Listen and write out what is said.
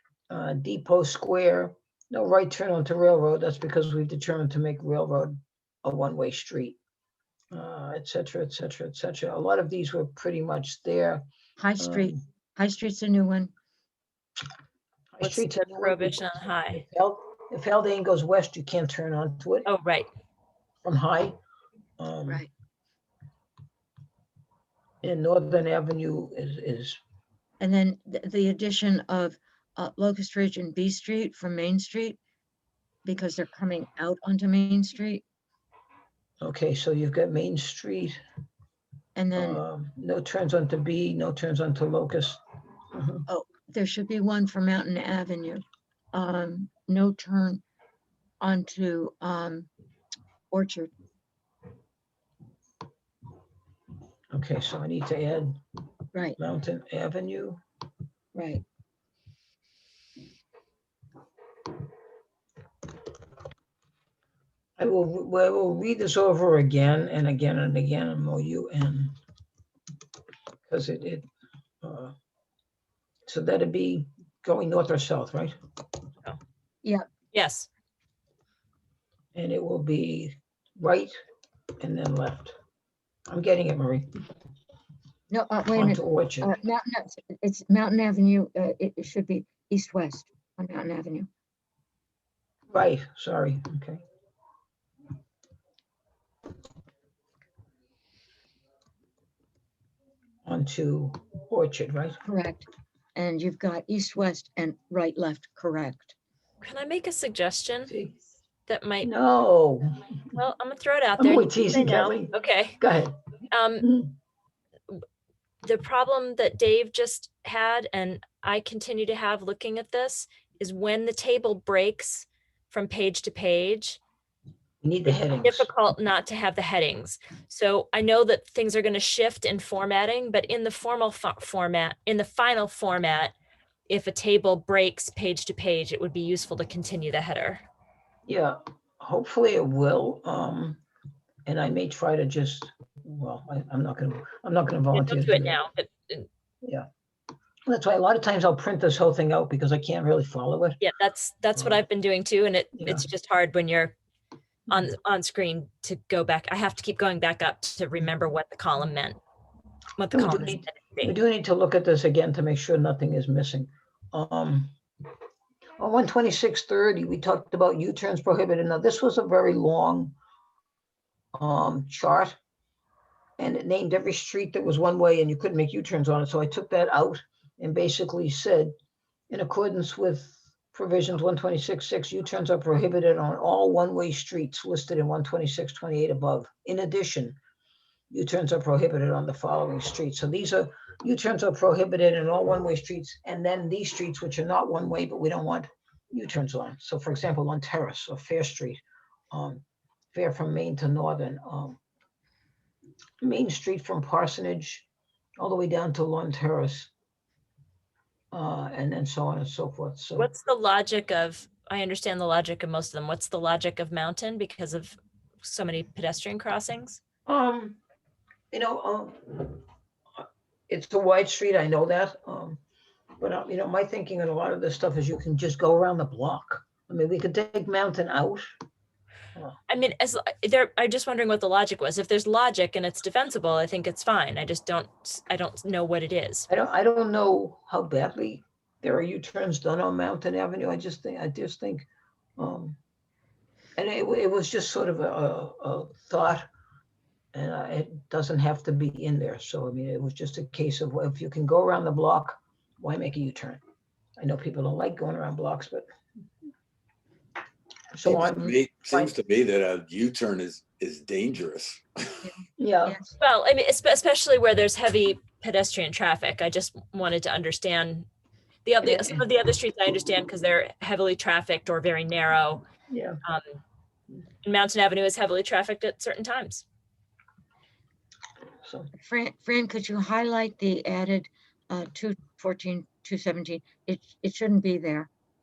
Uh, Depot Square, no right turn onto Railroad, that's because we've determined to make Railroad a one-way street. Uh, et cetera, et cetera, et cetera. A lot of these were pretty much there. Um, High Street, High Street's a new one. High What's Street's the another one rubbish on because high? if Hald- If Haldane goes west, you can't turn onto it Oh, right. from High. Um, Right. And Northern Avenue is, is, And then th- the addition of uh, Locust Ridge and B Street from Main Street because they're coming out onto Main Street. okay, so you've got Main Street. And then um, No turns onto B, no turns onto Locust. Mhm. there should be one for Mountain Avenue. Um, no turn onto um, Orchard. Okay, so I need to add Right, Mountain Avenue. right. I will, we will read this over again and again and again, M O U N. Because it, it, uh, so that'd be going north or south, right? Yes. And it will be right and then left. I'm getting it, Marie. No, uh, wait a minute. Onto Orchard. Uh, Mountain, Ave- it's Mountain Avenue, uh, it it should be east-west on Mountain Avenue. Right, sorry, okay. Onto Orchard, right? Correct. And you've got east, west, and right, left, correct. Can I make a suggestion See? that might, No, well, Mm-hmm. I'm gonna throw it out I'm there. only you say teasing, no. Kathleen. Okay. Go ahead. Um, Mhm. the problem that Dave just had and I continue to have looking at this is when the table breaks from page to page, We need the headings. difficult not to have the headings. So I know that things are going to shift in formatting, but in the formal fo- format, in the final format, if a table breaks page to page, it would be useful to continue the header. Yeah, hopefully it will. Um, and I may try to just, well, I, I'm not gonna, I'm not gonna Don't volunteer. to do it now, but uh, That's why a lot of times I'll print this whole thing out because I can't really follow it. yeah, that's, that's what Mm. I've been doing too. And it, Yeah. it's just hard when you're on, on screen to go back. I have to keep going back up to remember what the column meant. What the No, we do column is need- meant to We be. do need to look at this again to make sure nothing is missing. Um, on one twenty-six thirty, we talked about U-turns prohibited. Now, this was a very long um, chart. And it named every street that was one way and you couldn't make U-turns on it. So I took that out and basically said, in accordance with provisions one twenty-six six, U-turns are prohibited on all one-way streets listed in one twenty-six twenty-eight above. In addition, U-turns are prohibited on the following streets. So these are U-turns are prohibited in all one-way streets, and then these streets which are not one-way, but we don't want U-turns on. So for example, on Terrace or Fair Street, um, Fair from Main to Northern, um, Main Street from Parsonage all the way down to Lawn Terrace. Uh, and then so on and so forth. So What's the logic of, I understand the logic of most of them. What's the logic of mountain because of so many pedestrian crossings? Um, you know, um, uh, it's a wide street, I know that, um, but, uh, you know, my thinking on a lot of this stuff is you can just go around the block. I mean, we could take Mountain out. I mean, as l- there, I'm just wondering what the logic was. If there's logic and it's defensible, I think it's fine. I just don't, s- I don't know what it is. I don't, I don't know how badly there are U-turns done on Mountain Avenue. I just think, I just think, um, and it, wa- it was just sort of a, a, a thought. And I- it doesn't have to be in there. So, I mean, it was just a case of, well, if you can go around the block, why make a U-turn? I know people don't like going around blocks, but. So Seems to I'm, me- Seems to me that a U-turn is, is dangerous. yeah, Yes. Well, I mean, espe- especially where there's heavy pedestrian traffic. I just wanted to understand the other, Yeah. some of the other streets I understand because they're heavily trafficked or very narrow. yeah. Um, and Mountain Avenue is heavily trafficked at certain times. So, Fran, Fran, could you highlight the added uh, 214, 217? It, it shouldn't be there.